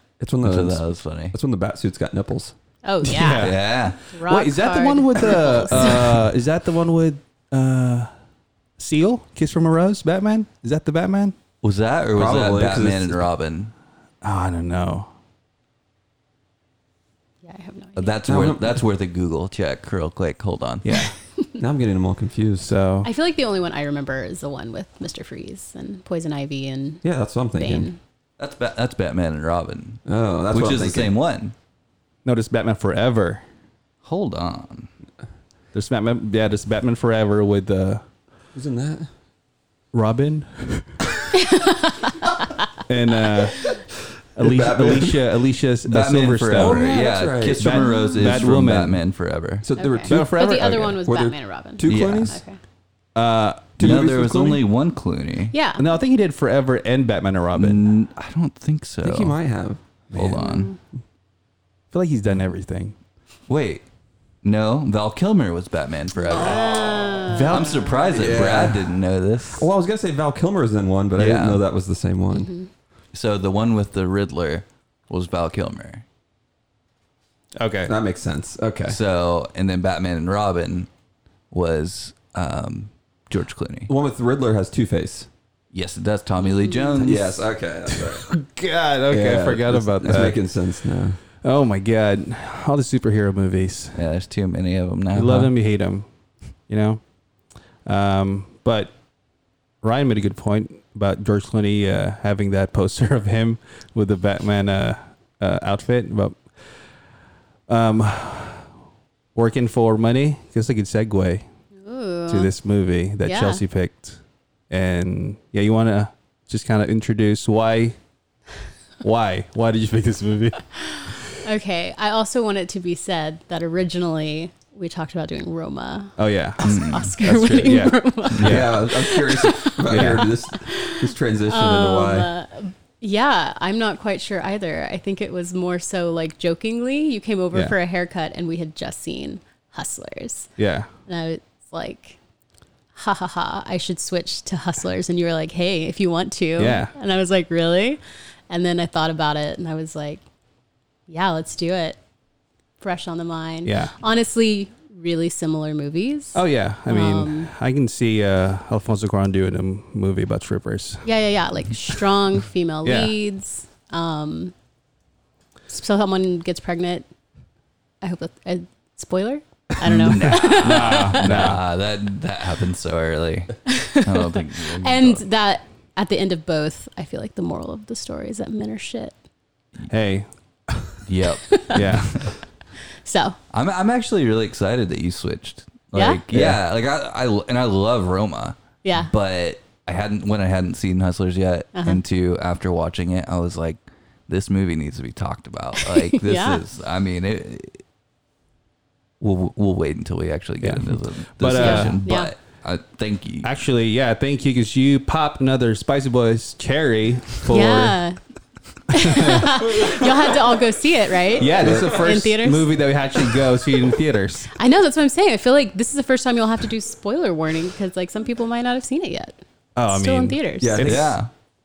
It's when So that the was funny. that's when the bat suits got nipples. Oh yeah. Yeah. Rock Wait, is that hard. the one with the uh, is that the one with uh, Seal? Kiss from a Rose? Batman? Is that the Batman? Was that or was Probably, 'cause that Batman it's- and Robin? Oh, I don't know. Yeah, I have no idea. That's No, no. worth that's worth a Google check real quick. Hold on. Yeah. Now I'm getting them all confused. So I feel like the only one I remember is the one with Mr. Freeze and Poison Ivy and Yeah, that's what I'm thinking. Bane. That's ba- that's Batman and Robin, Oh, that's which what is I'm the same thinking. one. notice Batman Forever. Hold on. There's Batman. Yeah, there's Batman Forever with uh, Who's in that? Robin and uh, Alicia, Batman. Alicia Alicia S- uh, Batman Forever. Silverstone. yeah, yeah, that's right. Kiss from a Bat- Rose is from Batwoman. Batman Forever. So there were Okay. two Batman But Forever. the other okay. one was Were there Batman and Robin. two Yeah. Clooney's. Okay. Uh, Two Two no, movies there with was Clooney? only one Clooney. Yeah. No, I think he did Forever and Batman and Robin. N- I don't think so. I think he might have. Hold Man. on. I feel like he's done everything. Wait. No, Val Kilmer was Batman forever. Oh. Val- I'm surprised that Yeah. Brad didn't know this. Well, I was gonna say Val Kilmer is in one, but I didn't Yeah. know that was the same one. So the one with the Riddler was Val Kilmer. okay. That makes sense. Okay. So and then Batman and Robin was um, George Clooney. The one with Riddler has Two Face. Yes, that's Tommy Lee Jones. Okay. That's right. God, okay, I forgot about It's that. making sense now. oh my God, all the superhero movies. Yeah, there's too many of them now. You love huh? him, you hate him, you know. Um, but Ryan made a good point about George Clooney uh, having that poster of him with the Batman uh, uh, outfit, but um, working for money. Guess a good segue Ooh. to this movie that Yeah. Chelsea picked, and yeah, you want to just kind of introduce why. Why? Why did you pick this movie? Okay. I also want it to be said that originally we talked about doing Roma, Oh yeah, Oscar winning yeah. Roma. Yeah, I'm I'm curious about your- this this transition into why. Yeah, I'm not quite sure either. I think it was more so like jokingly, you came over Yeah. for a haircut and we had just seen Hustlers. yeah. And I was like, ha ha ha, I should switch to Hustlers. And you were like, hey, if you want to. Yeah. And I was like, really? And then I thought about it and I was like, yeah, let's do it. Fresh on the mind. Yeah. Honestly, really similar movies. Oh yeah, I mean, Um, I can see uh, Alfonso Cuarón doing a m- movie about strippers. Yeah, yeah, yeah. Like strong female Yeah. leads. Um, so someone gets pregnant. I hope that uh, spoiler. I don't know. Nah, that that happened so early. I don't think. And that at the end of both, I feel like the moral of the story is that men are shit. Hey, yep, yeah, So I'm I'm actually really excited that you switched. Yeah? Like, yeah, like I, I and I love Roma. yeah, but I hadn't when I hadn't seen Hustlers yet. Uh-huh. And two, after watching it, I was like, this movie needs to be talked about. Like this Yeah. is, I mean, it. We'll we'll wait until we actually get Yeah. into the discussion. But, But, uh, Yeah. uh, thank you. actually, yeah. Thank you, because you popped another Spicy Boys cherry for yeah. yeah. You'll have to all go see it, right? this is the In first theaters? movie that we actually go see in theaters. I know that's what I'm saying. I feel like this is the first time you'll have to do spoiler warning because like some people might not have seen it yet. Oh, I It's still mean, in theaters. Yeah, It's- yeah.